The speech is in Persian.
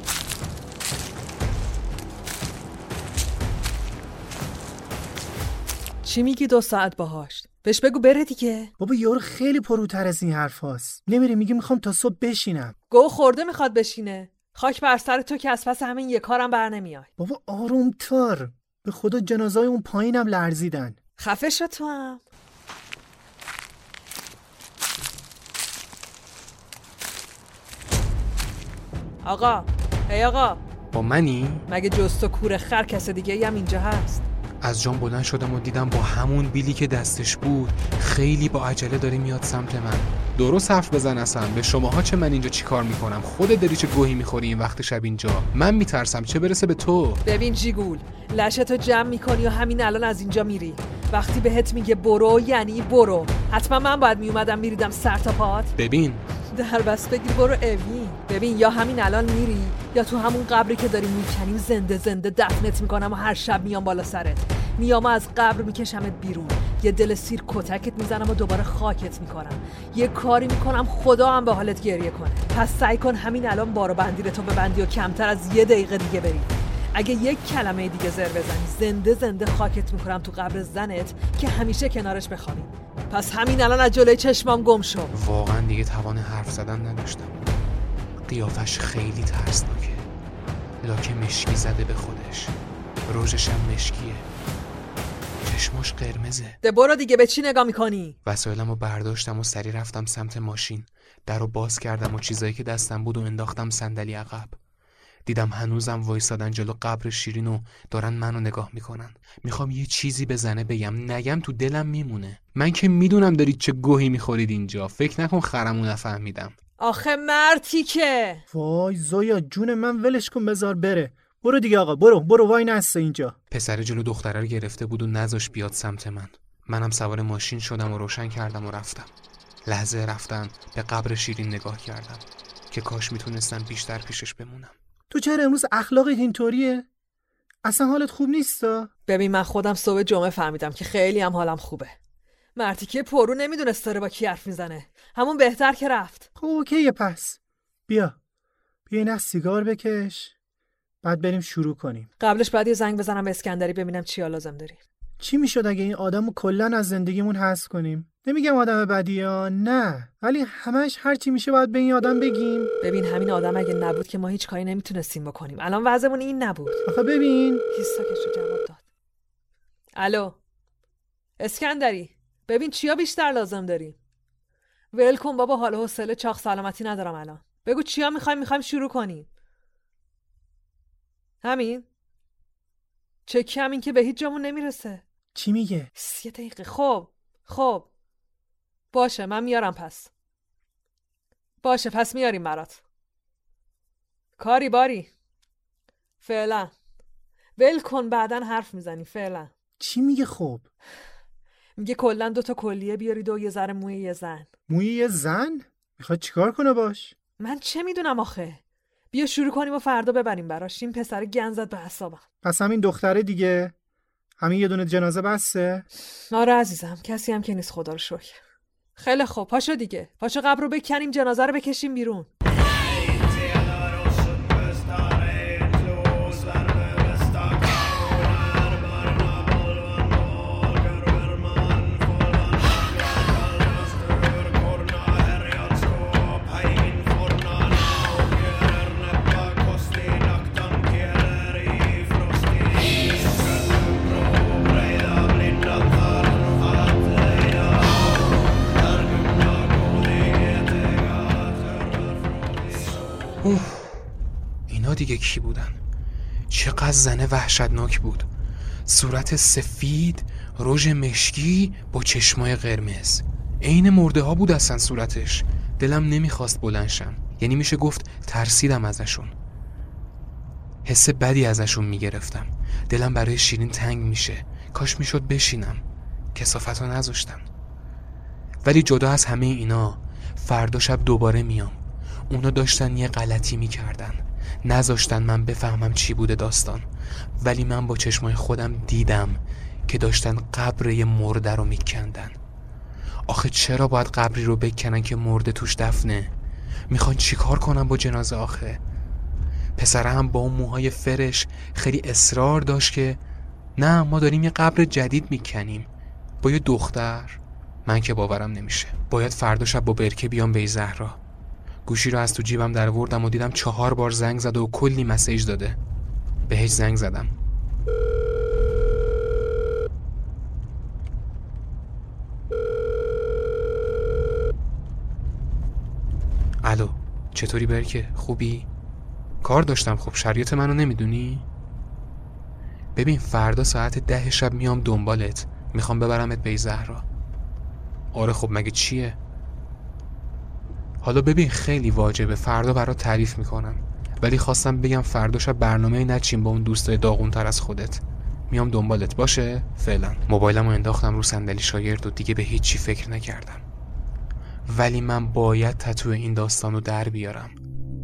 چی میگی دو ساعت باهاش؟ بهش بگو بره دیگه. بابا یارو خیلی پروتر از این حرف هاست نمیره میگه می‌خوام تا صبح بشینم. گو خورده می‌خواد بشینه. خاک بر سر تو که از پس همین یه کارم بر نمیای بابا آرومتر. به خدا جنازای اون پایینم لرزیدن. خفه شد تو هم. آقا ای آقا. با منی؟ مگه جست و کور خر کس دیگه هم اینجا هست؟ از جام بلند شدم و دیدم با همون بیلی که دستش بود خیلی با عجله داره میاد سمت من. درست حرف بزن اصلا به شماها چه من اینجا چیکار می‌کنم؟ خودت داری چه گوهی می‌خوری این وقت شب اینجا؟ من میترسم چه برسه به تو؟ ببین جیگول لشتو جمع می‌کنی و همین الان از اینجا میری. وقتی بهت میگه برو یعنی برو. حتما من باید میومدم میریدم سر تا پات. ببین در بس بگیر برو اوین. ببین یا همین الان میری یا تو همون قبری که داریم می‌کنیم زنده زنده دفنت می‌کنم و هر شب میام بالا سرت. میام از قبر میکشمت بیرون. یه دل سیر کتکت می‌زنم و دوباره خاکت می‌کنم. یه کاری می‌کنم خدا هم به حالت گریه کنه. پس سعی کن همین الان بارو بندی تو ببندی و کمتر از یه دقیقه دیگه بری. اگه یک کلمه دیگه زر بزنی زنده زنده خاکت می‌کنم تو قبر زنت که همیشه کنارش بخوابی. پس همین الان از جلوی چشمام گم شو. واقعا دیگه توان حرف زدن نداشتم. قیافش خیلی ترسناکه. لاکه مشکی زده به خودش. روژش هم مشکیه. چشماش قرمزه. ده برو دیگه به چی نگاه می‌کنی؟ وسایلم رو برداشتم و سری رفتم سمت ماشین. در رو باز کردم و چیزایی که دستم بود و انداختم صندلی عقب. دیدم هنوزم وایسادن جلو قبر شیرین و دارن منو نگاه می‌کنن. می‌خوام یه چیزی بزنه بگم. نگم تو دلم میمونه. من که می‌دونم دارید چه گوهی می‌خورید اینجا. فکر نکن خرمو نفهمیدم. آخه مرتی که. وای زویا جون من ولش کن بذار بره. برو دیگه آقا برو برو وای نسته اینجا. پسر جلو دختره رو گرفته بود و نذاش بیاد سمت من. منم سوار ماشین شدم و روشن کردم و رفتم. لحظه رفتن به قبر شیرین نگاه کردم که کاش می‌تونستم بیشتر پیشش بمونم. تو چرا امروز اخلاقت اینطوریه؟ اصلا حالت خوب نیستا؟ ببین من خودم صبح جمعه فهمیدم که خیلی هم حالم خوبه. مرتی که پرو نمی‌دونست داره با کی حرف می‌زنه. همون بهتر که رفت. خب اوکیه پس. بیا. بیا از سیگار بکش. بعد بریم شروع کنیم. قبلش بعد یه زنگ بزنم به اسکندری ببینم چی لازم داری. چی می‌شد اگه این آدم رو کلا از زندگیمون حذف کنیم؟ نمیگم آدم بدی ها نه ولی همش هر چی میشه باید به این آدم بگیم. ببین همین آدم اگه نبود که ما هیچ کاری نمی‌تونستیم بکنیم. الان وضعمون این نبود. آخه ببین. هیستاکش رو جواب داد. الو. اسکندری ببین چیا بیشتر لازم داری؟ ول کن بابا حال حوصله چاق سلامتی ندارم الان. بگو چیا می‌خوایم می‌خوایم شروع کنیم. همین؟ چه همین که به هیچ جامون نمی‌رسه. چی میگه؟ یه دقیقه. خب خب. باشه من میارم پس. باشه پس میاریم برات. کاری باری. فعلا. ول کن بعدا حرف می‌زنی. فعلا. چی میگه خب؟ میگه کلا دوتا کلیه بیارید و یه ذره موی یه زن. موی یه زن؟ می‌خواد چیکار کنه باش؟ من چه می‌دونم آخه؟ بیا شروع کنیم و فردا ببریم براش. این پسر گنزت به حسابم پس همین دختره دیگه؟ همین یه دونه جنازه بسته؟ آره عزیزم کسی هم که نیست خدا رو شکر. خیلی خوب پاشو دیگه. پاشو قبر رو بکنیم جنازه رو بکشیم بیرون. وحشتناک بود. صورت سفید رژ مشکی با چشمای قرمز. عین مرده ها بود اصلا صورتش. دلم نمی‌خواست بلنشم یعنی میشه گفت ترسیدم ازشون. حس بدی ازشون می‌گرفتم. دلم برای شیرین تنگ میشه. کاش می‌شد بشینم. کسافت رو نذاشتم. ولی جدا از همه اینا فردا شب دوباره میام. اونا داشتن یه غلطی می‌کردن. نذاشتن من بفهمم چی بوده داستان. ولی من با چشمای خودم دیدم که داشتن قبر یه مرده رو میکندن. آخه چرا باید قبری رو بکنن که مرده توش دفنه؟ می‌خوان چیکار کنم با جنازه آخه؟ پسره هم با اون موهای فرش خیلی اصرار داشت که نه ما داریم یه قبر جدید می‌کنیم. با یه دختر؟ من که باورم نمیشه. باید فردا شب با برکه بیام به زهرا. گوشی رو از تو جیبم در وردم و دیدم چهار بار زنگ زده و کلی مسیج داده. بهش زنگ زدم. الو چطوری برکه؟ خوبی؟ کار داشتم خب شریعت منو نمی‌دونی؟ ببین فردا ساعت ده شب میام دنبالت. می‌خوام ببرمت به زهرا آره خب مگه چیه؟ حالا ببین خیلی واجبه. فردا برات تعریف می‌کنم. ولی خواستم بگم فردا شب برنامه نچین با اون دوستای داغون تر از خودت. میام دنبالت. باشه؟ فعلا. موبایلم رو انداختم رو صندلی شاگرد و دیگه به هیچی فکر نکردم. ولی من باید تتو این داستان رو در بیارم.